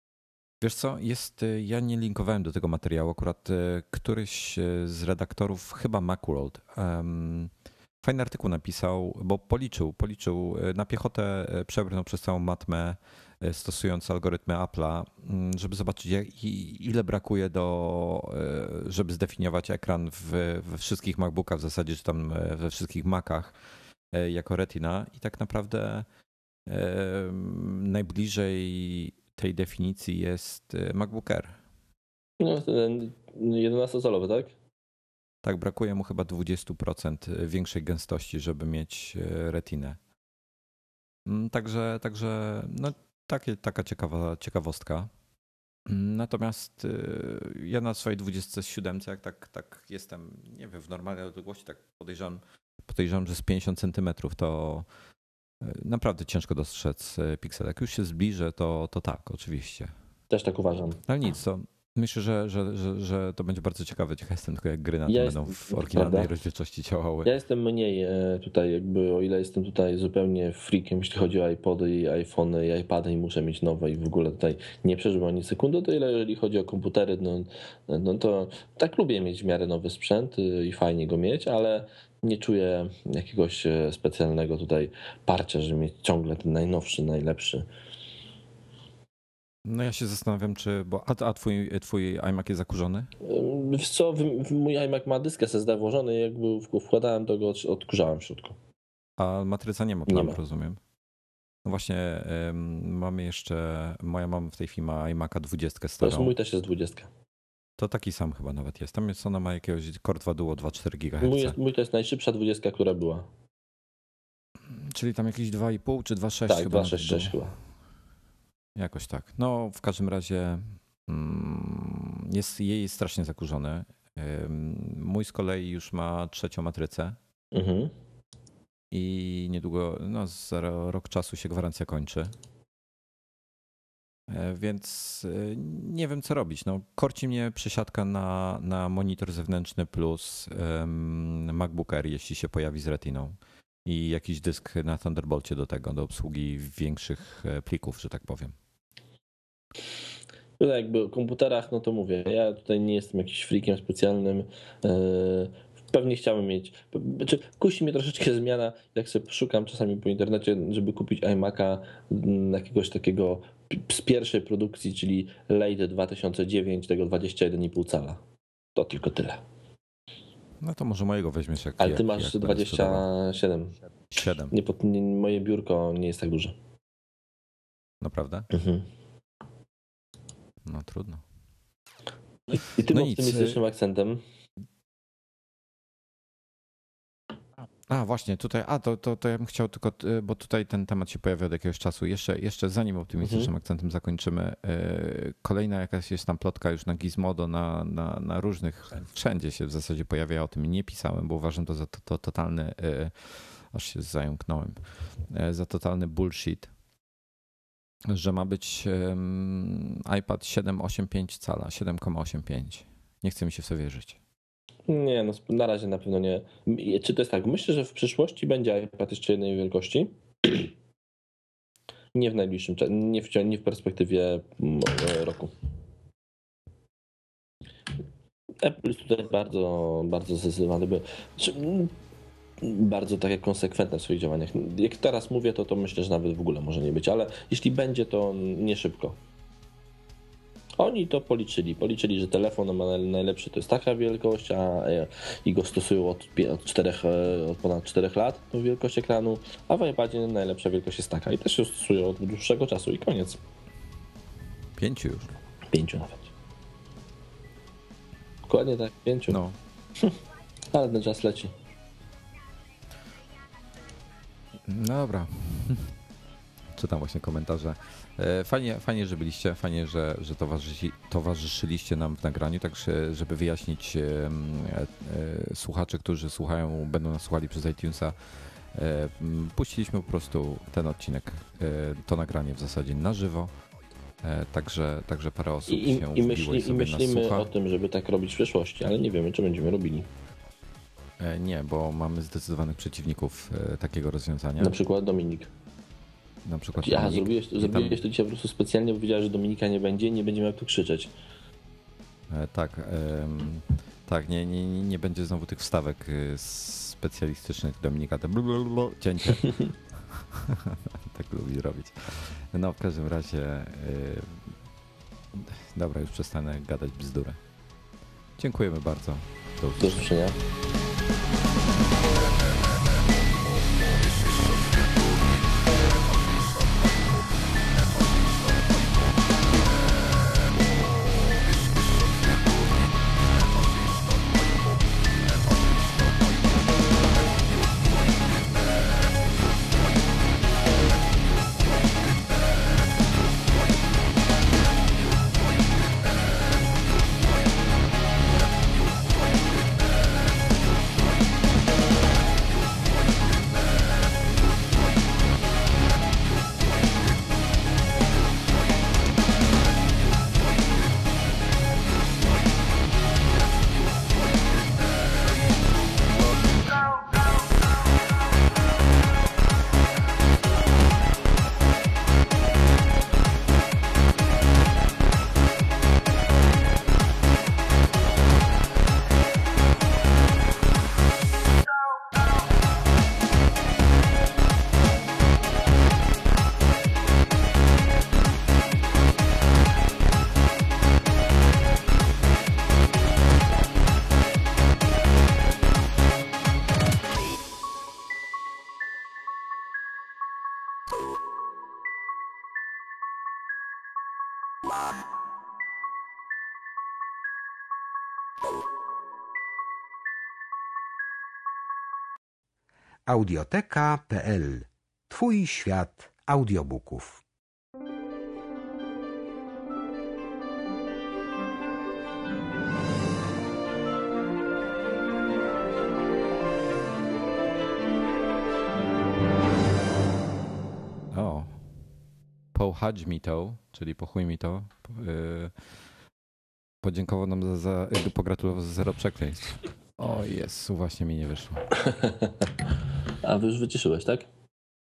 Wiesz co, jest, y, ja nie linkowałem do tego materiału, akurat y, któryś y, z redaktorów, chyba Macworld, um, fajny artykuł napisał, bo policzył, policzył, na piechotę przebrnął przez całą matmę, stosując algorytmy Apple'a, mm, żeby zobaczyć jak, ile brakuje do, żeby zdefiniować ekran w, we wszystkich MacBookach, w zasadzie czy tam we wszystkich Macach jako Retina i tak naprawdę najbliżej tej definicji jest MacBook Air. No, 11-calowy, tak? Tak, brakuje mu chyba 20% większej gęstości, żeby mieć y, retinę. Mm, także, także no, takie, taka ciekawa ciekawostka. Mm, natomiast y, ja na swojej 27, jak tak, tak jestem, nie wiem, w normalnej odległości, tak podejrzewam, podejrzewam, że z 50 centymetrów to Naprawdę ciężko dostrzec piksel. Jak już się zbliżę, to, to tak, oczywiście. Też tak uważam. Ale nic, to myślę, że, że, że, że to będzie bardzo ciekawe. Ciekaw jestem tylko jak gry na ja będą w oryginalnej prawda? rozdzielczości działały. Ja jestem mniej e, tutaj jakby, o ile jestem tutaj zupełnie freakiem, jeśli chodzi o iPody i iPhony i iPady i muszę mieć nowe i w ogóle tutaj nie przeżywam ani sekundy, to ile jeżeli chodzi o komputery, no, no to tak lubię mieć w miarę nowy sprzęt y, i fajnie go mieć, ale nie czuję jakiegoś e, specjalnego tutaj parcia, żeby mieć ciągle ten najnowszy, najlepszy. No ja się zastanawiam, czy. Bo, a, a twój, twój iMac jest zakurzony? Wiesz co, mój iMac ma dysk SSD włożony, jakby wkładałem to go, odkurzałem w środku. A matryca nie ma Nie ma. rozumiem. No właśnie, em, mamy jeszcze, moja mama w tej chwili ma iMac'a 20 To jest starą. mój też jest 20. To taki sam chyba nawet jest. Tam jest, ona ma jakiegoś Core 2 Duo 2,4 GHz. Mój, jest, mój to jest najszybsza 20, która była. Czyli tam jakieś 2,5 czy 2,6 Tak, chyba. 266 było. chyba. Jakoś tak. No, w każdym razie mm, jest, jej jest strasznie zakurzony. Mój z kolei już ma trzecią matrycę Mhm. i niedługo, no za ro- rok czasu się gwarancja kończy. E, Więc e, nie wiem, co robić. No, korci mnie przesiadka na, na monitor zewnętrzny plus MacBook Air, jeśli się pojawi z Retiną. I jakiś dysk na Thunderbolcie do tego, do obsługi większych e, plików, że tak powiem. Tutaj jakby o komputerach, no to mówię, ja tutaj nie jestem jakiś freakiem specjalnym. Yy, Pewnie chciałbym mieć. Znaczy, kusi mnie troszeczkę zmiana, jak sobie szukam czasami po internecie, żeby kupić iMac'a mm, jakiegoś takiego z pierwszej produkcji, czyli late 2009, tego 21,5 cala. To tylko tyle. No to może mojego weźmiesz jak Ale jak, ty masz jak będę sprzedawał. 27. 7, Nie, nie, moje biurko nie jest tak duże. naprawdę? Mhm. No trudno. I tym No nic, optymistycznym akcentem. A właśnie, tutaj, a to, to, to ja bym chciał tylko, e, bo tutaj ten temat się pojawia od jakiegoś czasu. Jeszcze, jeszcze zanim optymistycznym Mhm. akcentem zakończymy, e, kolejna jakaś jest tam plotka już na Gizmodo, na, na, na różnych, wszędzie się w zasadzie pojawia o tym. Nie pisałem, bo uważam to za to, to totalny, aż się zająknąłem, za totalny bullshit, że ma być iPad 7,85 cala, 7,85. Nie chce mi się w to wierzyć. Nie, no na razie na pewno nie. Czy to jest tak? Myślę, że w przyszłości będzie iPad jeszcze jednej wielkości. Nie w najbliższym czasie, nie w, nie w perspektywie mm, roku. Apple jest tutaj bardzo, bardzo zdecydowany, bardzo takie konsekwentne w swoich działaniach. Jak teraz mówię, to, to myślę, że nawet w ogóle może nie być, ale jeśli będzie, to nie szybko. Oni to policzyli. Policzyli, że telefon najlepszy to jest taka wielkość, a e, i go stosują od, od, czterech, e, od ponad 4 lat, tą wielkość ekranu, a w iPadzie najlepsza wielkość jest taka i też się stosują od dłuższego czasu i koniec. Pięciu już. Pięciu nawet. Dokładnie tak, pięciu. No, Ale ten czas leci. Dobra. Czytam właśnie komentarze. E, Fajnie, fajnie że byliście, fajnie, że, że towarzyszyli, towarzyszyliście nam w nagraniu, tak że- żeby wyjaśnić e, e, słuchaczy, którzy słuchają, będą nas słuchali przez iTunesa, puściliśmy po prostu ten odcinek, to nagranie w zasadzie na żywo, także, także parę osób I, się i, myśli, i myślimy o tym, żeby tak robić w przyszłości, ale nie wiemy, czy będziemy robili. E, Nie, bo mamy zdecydowanych przeciwników e, takiego rozwiązania. Na przykład Dominik. Na przykład Aha, Dominik. zrobiłeś, tam- zrobiłeś to dzisiaj po prostu specjalnie, bo wiedziałeś, że Dominika nie będzie i nie będzie miał tu krzyczeć. E, Tak, tak, nie, nie, nie- będzie znowu tych wstawek specjalistycznych Dominika, te blablabla, cięcie. tak lubi robić. No w każdym razie, dobra, już przestanę gadać bzdury. Dziękujemy bardzo. Do usłyszenia. Audioteka.pl Twój świat audiobooków. O. Pochadź mi to, czyli pochuj mi to. Yy, podziękował nam za, za pogratulował za zero przekleństw. O Jezu, właśnie mi nie wyszło. A wy już wyciszyłeś, tak?